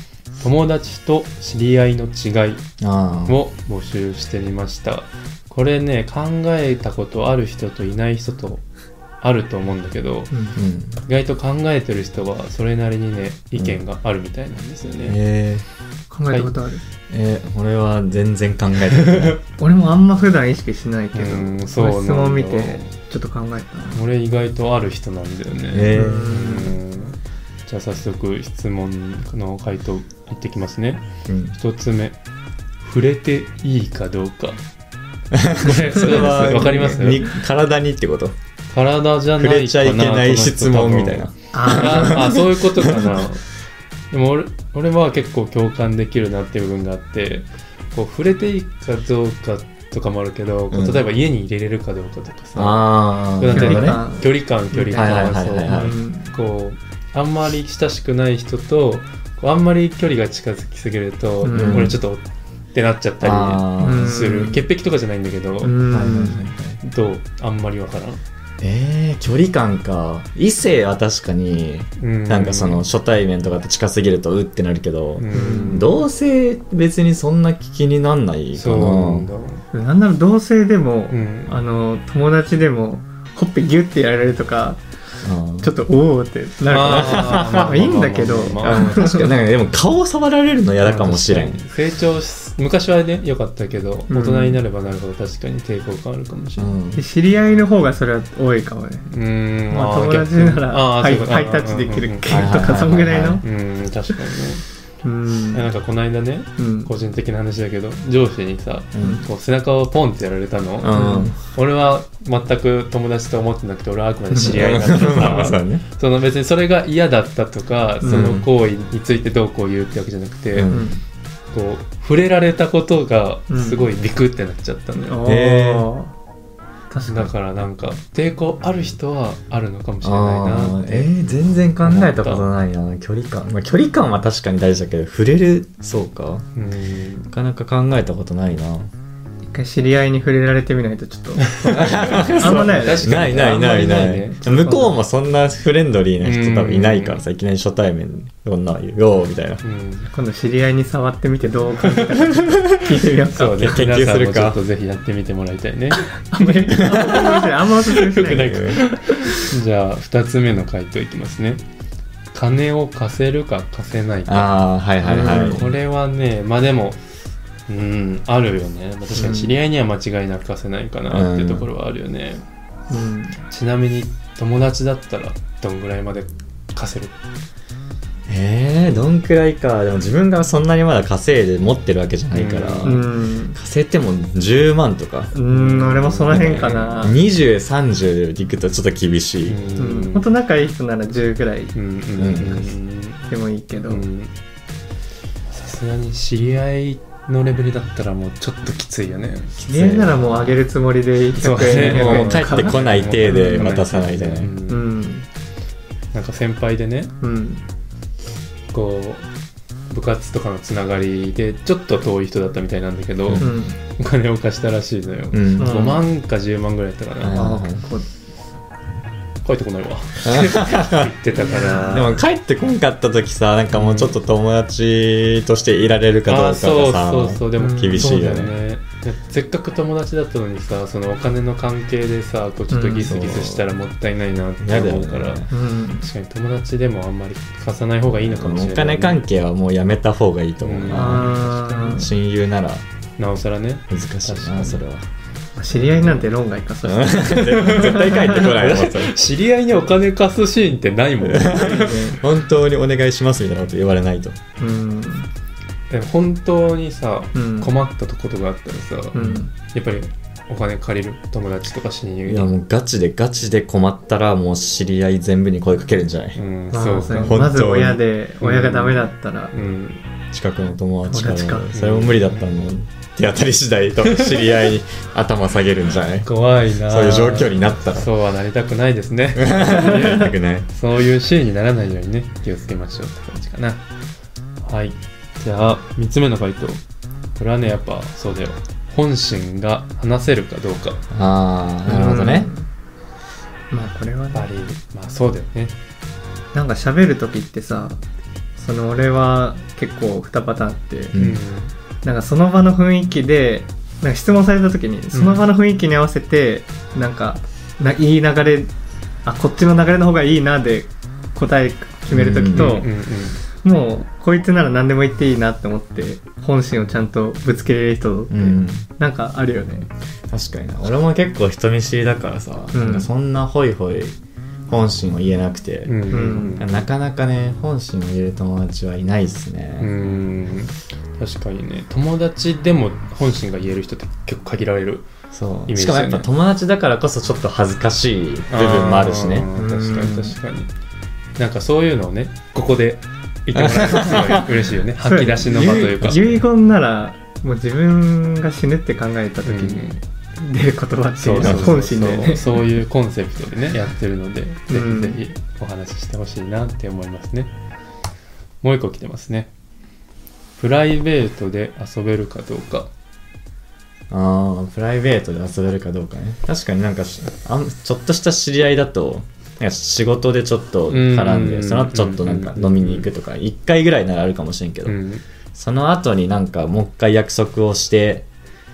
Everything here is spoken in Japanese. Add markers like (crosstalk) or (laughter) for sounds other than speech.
友達と知り合いの違いああ。を募集してみましたこれね考えたことある人といない人とあると思うんだけどうん。意外と考えてる人はそれなりにね意見があるみたいなんですよね、えー、考えたことある、えー、俺は全然考えてない。俺もあんま普段意識しないけど、うんこのそうなんだ質問見てちょっと考えた俺意外とある人なんだよね、えうー、うんじゃあ早速質問の回答いってきますね (laughs) うん。 1つ目触れていいかどう (laughs) かそれは、わかりますに体にってこと体じゃないか触なれちゃいけない質問みたいな。あああそういうことかなでも俺俺は結構共感できるなっていう部分があってこう触れていいかどうかとかもあるけど、こううん例えば家に入れれるかどうかとかさああ、だなってるほどね。あ距離感距離は感いはいそはういはいはあいうんこうあんまり親しくない人とこうあんまり距離が近づきすぎると、うん俺ちょっとってなっちゃったあうりんーする、潔癖とかじゃないんだけど、うんはいはいはいはいどうあんまりわからん、えー、距離感か。異性は確かに、うんなんかその、初対面とかって近すぎるとうってなるけどう、ん同性別にそんな気になんないかそうなんだな。なんなら同性でも、うんあの友達でもほっぺギュッてやられるとかちょっとおおってなるあかーら (laughs) まあいいんだけどまあまあまあまああー確か (laughs) になんかでも顔触られるの嫌だかもしれん。確かに成長し昔はね良かったけどうん大人になればなるほど確かに抵抗感あるかもしうれないんで知り合いの方がそれは多いかもね、うーんまあ、ー友達ならあーハイそうかハイタッチできるけうんうんうんとかそんぐらいのうんうんうん確かにねうんなんかこの間ねうん個人的な話だけど上司にさうんこう背中をポンってやられたの、うん俺は全く友達と思ってなくて俺はあくまで知り合いだった (laughs) まかあそうらだね。その別にそれが嫌だったとかうんその行為についてどうこう言うってわけじゃなくて、うんうんこう触れられたことがすごいビクってなっちゃったのよ、おえー確かだにからなんか抵抗ある人はあるのかもしれあなーえー、全然考えたことないな距離感、まあ、距離感は確かに大事だけど触れるそうかいなうんなかなか考えたことない (laughs) な一回知り合いに触れられてみないとちょっとあんまないよね確かにないないなあいなんまりないいね向こうもそんなフレンドリーな人多分いないからさいきなり初対面どんなよみたいなうん今度知り合いに触ってみてどう感じたか聞いてみようかそうね研究するか皆さんもちょっとぜひやってみてもらいたいねあんまりあんまおすすめしないけどじゃあ2つ目の回答いきますね金を貸せるか貸せないかああはいはいはい、うんこれはねまあでもうんあるよねまあ確かに知り合いには間違いなく貸せないかなっていうところはあるよね、うんちなみに友達だったらどんぐらいまで貸せるえー、どんくらいかでも自分がそんなにまだ稼いで持ってるわけじゃないから、うん稼いでも10万とかうん俺もその辺かな2030でいくとちょっと厳しい、うん本当仲いい人なら10ぐらいうんうんでもいいけどうんうんさすがに知り合いのレベルだったらもうちょっときついよね知り合いならもうあげるつもりでそう100ね円もう200円帰とっかてこない体で渡さないでうねうんんなんか先輩でねうんこう部活とかのつながりでちょっと遠い人だったみたいなんだけど、うんうんお金を貸したらしいのよ、うん5万か10万ぐらいだったかな、うんあこう帰ってこないわ言ってたから (laughs) でも帰ってこんかった時さなんかもうちょっと友達としていられるかどうかがあさそうそうそうでも厳しいよそうだねせっかく友達だったのにさそのお金の関係でさこうちょっとギスギスしたらもったいないなって嫌だよ思うねから、うん確かに友達でもあんまり貸さない方がいいのかもしれない、お金関係はもうやめた方がいいと思うな、あー親友ならなおさらね難し確いかになそれは知り合いなんて論外かそしたら (laughs) 絶対帰ってこないもんそれ知り合いにお金貸すシーンってないもんで本当にお願いしますみたいなこと言われないとうんも本当にさ、うん困ったことがあったらさ、うんやっぱりお金借りる友達とか親友いやにもうガチでガチで困ったらもう知り合い全部に声かけるんじゃないうんまあそうそかれ本当にまず親で親がダメだったらうん近くの友達から友達かそれも無理だったらもう手当たり次第と知り合いに頭下げるんじゃない怖いなそういう状況になったらそうはなりたくないですね痛くないそういうシーンにならないようにね、気をつけましょうって感じかな。はい。じゃあ、3つ目の回答。これはね、やっぱそうだよ。本心が話せるかどうか。ああなるほどね、まあこれはぱねりまあそうだよねなんか喋る時ってさその俺は結構2パターンあって、うんなんかその場の雰囲気でなんか質問された時にその場の雰囲気に合わせて、なんかないい流れあこっちの流れの方がいいなで答え決める時うんと、うんうんもうこいつなら何でも言っていいなって思って本心をちゃんとぶつけれる人って、うんなんかあるよね確かにな俺も結構人見知りだからさ、うんなんかそんなホイホイ本心を言えなくて、うんうんなかなかね本心を言える友達はいないですうね、ん確かにね友達でも本心が言える人って結構限られるそイメーうジしだかよもねやっぱ友達だからこそちょっと恥ずかしい部分もあるしねー確かうんに確かになんかそういうのをねここで言ってもらえるとすごい嬉しいよね吐き出しの場というかそうね遺遺言ならもう自分が死ぬって考えた時に出る言葉ってそいううのそはうそう本心そだよねうそういうコンセプトでねやってるのでぜうんひぜひお話ししてほしいなって思いますねもう一個来てますねプライベートで遊べるかどうかああプライベートで遊べるかどうかね確かになんかしあんちょっとした知り合いだとなんか仕事でちょっと絡んうんでその後ちょっとなんか飲みに行くとか1回ぐらいならあるかもしれんけど、うんその後になんかもう一回約束をして